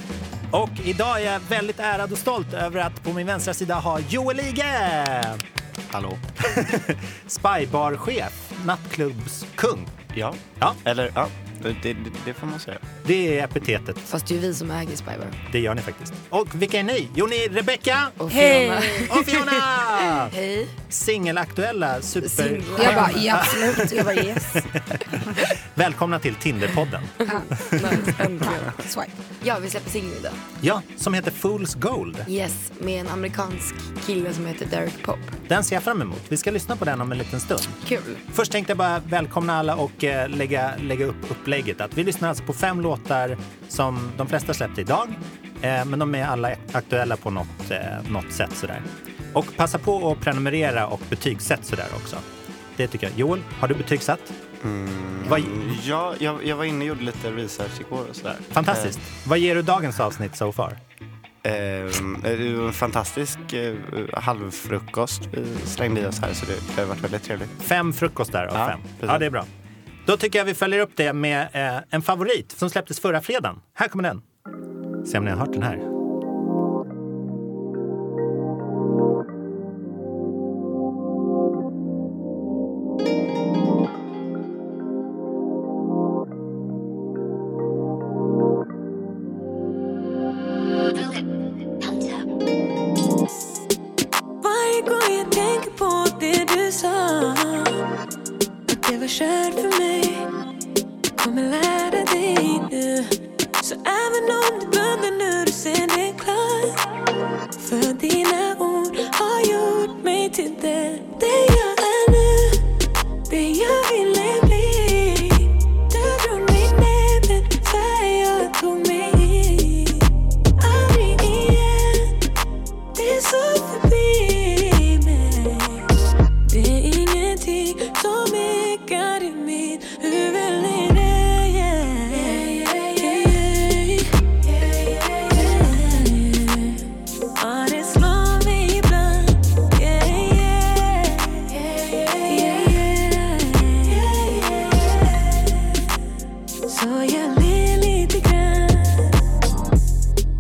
Och idag är jag väldigt ärad och stolt över att på min vänstra sida ha Joel Ige! Hallå? Spybarchef, nattklubbskung. Ja? Ja, Eller ja, det, det, det får man säga. det är epitetet. Fast det är ju vi som äger Spybar. Det gör ni faktiskt. Och vilka är ni? Jo, ni är Rebecca Och Fiona. Hej! och Fiona! Hej. Singelaktuella super... Singel. Jag bara, ja, absolut. Jag bara, yes. Välkomna till Tinderpodden. Nice. Äntligen. Swipe. Ja, vi släpper singel idag. Ja, som heter Fool's Gold. Yes, med en amerikansk kille som heter Derek Pop. Den ser jag fram emot. Vi ska lyssna på den om en liten stund. Kul. Först tänkte jag bara välkomna alla och eh, lägga, lägga upp upplägget. Att vi lyssnar alltså på fem låtar som de flesta släppte idag. Eh, men de är alla aktuella på något, eh, något sätt sådär. Och passa på att prenumerera och betygsätt sådär också. Det tycker jag. Joel, har du betygsatt? Vad, Ja, jag, jag var inne och gjorde lite research igår och sådär. fantastiskt. Vad ger du dagens avsnitt so far? Eh, ehm, eh, det var en fantastisk eh, halvfrukost vi slängde i oss här så det, det har varit väldigt trevligt. Fem frukostar av Ja, fem. precis. Ja, det är bra. Då tycker jag vi följer upp det med eh, en favorit som släpptes förra fredagen. Här kommer den. Se om ni har hört den här. Varje gång jag tänker på det du sa Att det var kört för mig Jag kommer lära dig nu Så även om du bubblar nu, du ser det klart För dina ord har gjort mig till den Det jag är nu Det jag ville bli Du drog mig ner, men färg jag tog mig i Aldrig igen det är så förbi mig Det är ingenting som ekar i mitt huvud längre yeah, yeah, yeah, yeah. Ja, det slår mig ibland yeah, yeah, yeah, yeah, yeah. Så jag ler lite grann